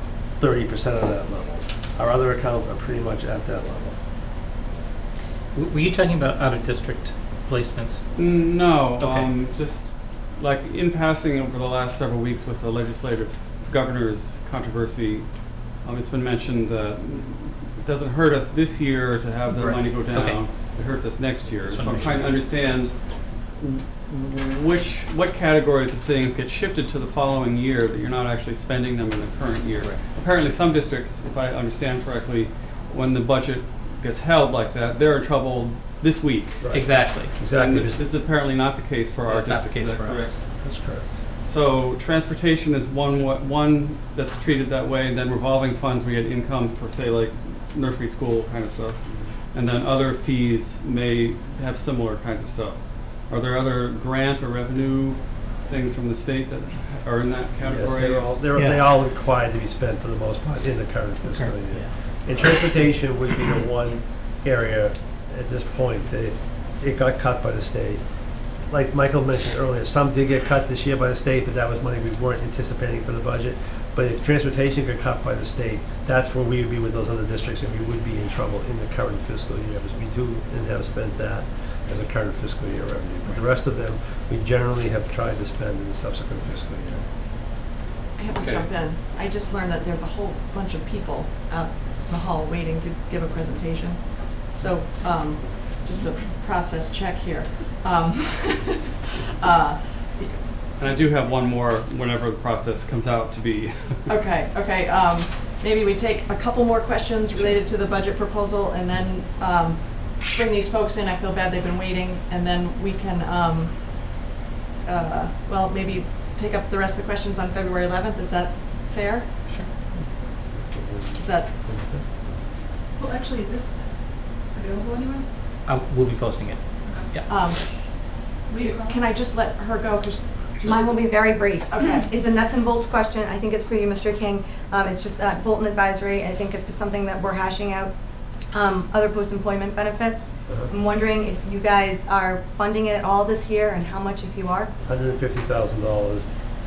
thirty percent of that level. Our other accounts are pretty much at that level. W- Were you talking about out-of-district placements? No, Okay. um, just like in passing over the last several weeks with the legislative governor's controversy, um, it's been mentioned that it doesn't hurt us this year to have the Right. money go Okay. down. It hurts us next year. Just So wanna I'm make trying to sure. understand w- which, what categories of things get shifted to the following year that you're not actually spending them in the current year. Apparently, some districts, if I understand correctly, when the budget gets held like that, they're in trouble this week. Exactly. Exactly. And this is apparently not the case for our That's not the district, case is that for us. correct? That's correct. So transportation is one, wa- one that's treated that way, and then revolving funds, we get income for, say, like nursery school kind of stuff. And then other fees may have similar kinds of stuff. Are there other grant or revenue things from the state that are in that Yes, category? they're all, they're, they Yeah. all required to be spent for the most part in the current fiscal Current, year. And transportation would be the one area at this point that if it got cut by the state. Like Michael mentioned earlier, some did get cut this year by the state, but that was money we weren't anticipating for the budget. But if transportation got cut by the state, that's where we would be with those other districts and we would be in trouble in the current fiscal year because we do and have spent that as a current fiscal year revenue. But the rest of them, we generally have tried to spend in the subsequent fiscal year. I have Okay. to jump in. I just learned that there's a whole bunch of people out in the hall waiting to give a presentation. So, um, just a process check here. Um, uh, And I do have one more whenever the process comes out to be. Okay, okay, um, maybe we take a couple more questions related to the budget proposal and then, um, bring these folks in. I feel bad they've been waiting. And then we can, um, uh, well, maybe take up the rest of the questions on February eleventh. Is that fair? Is that Well, actually, is this available anywhere? Uh, We'll be posting it. Yeah. Um, we- Can I just let her go, because Mine will be very brief. Mm-hmm. Okay. It's a nuts and bolts question. I think it's for you, Mr. King. Um, It's just uh, Bolton Advisory. I think if it's something that we're hashing out, um, other post-employment benefits. Uh-huh. I'm wondering if you guys are funding it at all this year and how much if you are? $150,000